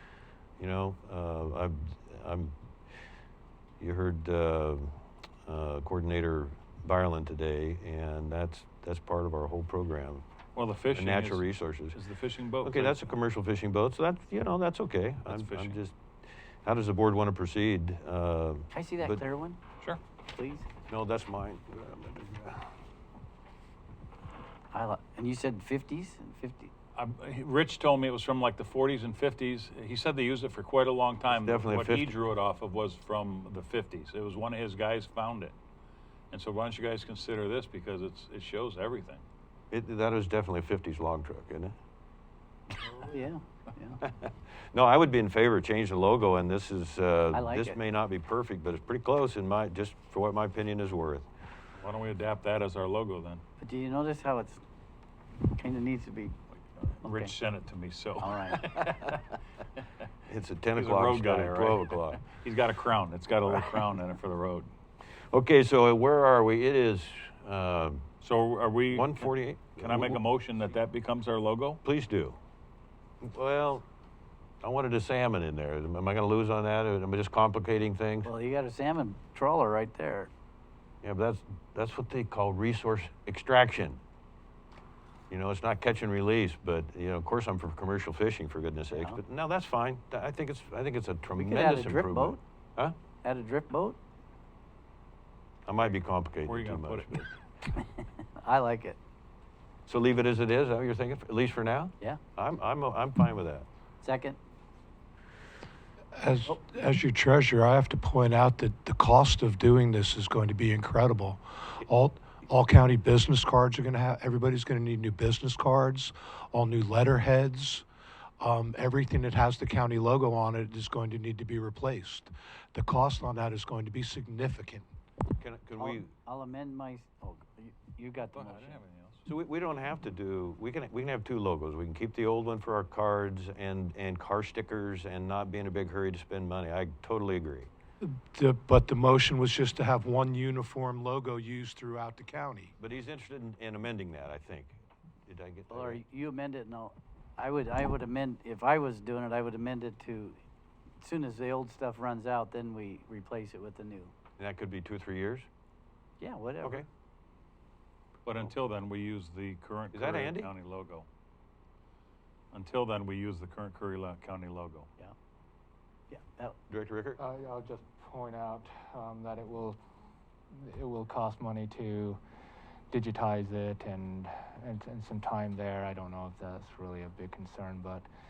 You know, uh, I'm, I'm. You heard uh, uh, coordinator Byerland today, and that's that's part of our whole program. Well, the fishing natural is- resources. is the fishing boat. Okay, thing. that's a commercial fishing boat, so that's you know that's okay. Oh, That's I'm, I'm fishing. just. How does the board want to proceed? Uh, Can I see that but- clear one, Sure. please? No, that's mine. I li- and you said 50s and 50. I, Rich told me it was from like the 40s and 50s. He said they used it for quite a long time. definitely what he 50. drew it off of was from the 50s. It was one of his guys found it, and so why don't you guys consider this because it's it shows everything. It, that is definitely a 50s log truck, isn't Oh, yeah, yeah. it? no, I would be in favor of changing the logo, and this is uh, I like this it. may not be perfect, but it's pretty close in my just for what my opinion is worth. Why don't we adapt that as our logo then? But do you notice how it's kind of needs to be? Okay. Rich sent it to me, so. All right. It's a 10 He's o'clock road instead guy, of right? 12 o'clock. He's got a crown. It's got a little crown in it for the road. Okay, so where are we? It is uh, So are we? 148. Can I make a motion that that becomes our logo? Please do. Well, I wanted a salmon in there. Am I going to lose on that? Am I just complicating things? Well, you got a salmon trawler right there. Yeah, but that's that's what they call resource extraction. You know, it's not catch and release, but you know, of course, I'm for commercial fishing, for goodness' sakes. Yeah. But no, that's fine. Th- I think it's I think it's a We tremendous could add a drip improvement. boat. Huh? Add a drift boat. I might be complicating Where are you too gonna put much. it? but- I like it. So leave it as it is. Is that what you're thinking? At least for now. Yeah. I'm I'm I'm fine with that. Second. As, as your treasurer, I have to point out that the cost of doing this is going to be incredible. All, all county business cards are going to have, everybody's going to need new business cards, all new letterheads. Um, everything that has the county logo on it is going to need to be replaced. The cost on that is going to be significant. Can can I'll- we? I'll amend my, oh, you, you got the motion. So we, we don't have to do, we can, we can have two logos. We can keep the old one for our cards and, and car stickers and not be in a big hurry to spend money. I totally agree. The, but the motion was just to have one uniform logo used throughout the county. But he's interested in, in amending that, I think. Did I get that? Well, or right? you amend it and I'll, I would, I would amend, if I was doing it, I would amend it to, as soon as the old stuff runs out, then we replace it with the new. And that could be two or three years? Yeah, whatever. Okay. But until then, we use the current Is that Curry Andy? County logo. Until then, we use the current Curry Lo- County logo. Yeah. Yeah, that, Director Ricker? Uh, I, I'll just point out um, that it will it will cost money to digitize it and, and and some time there. I don't know if that's really a big concern, but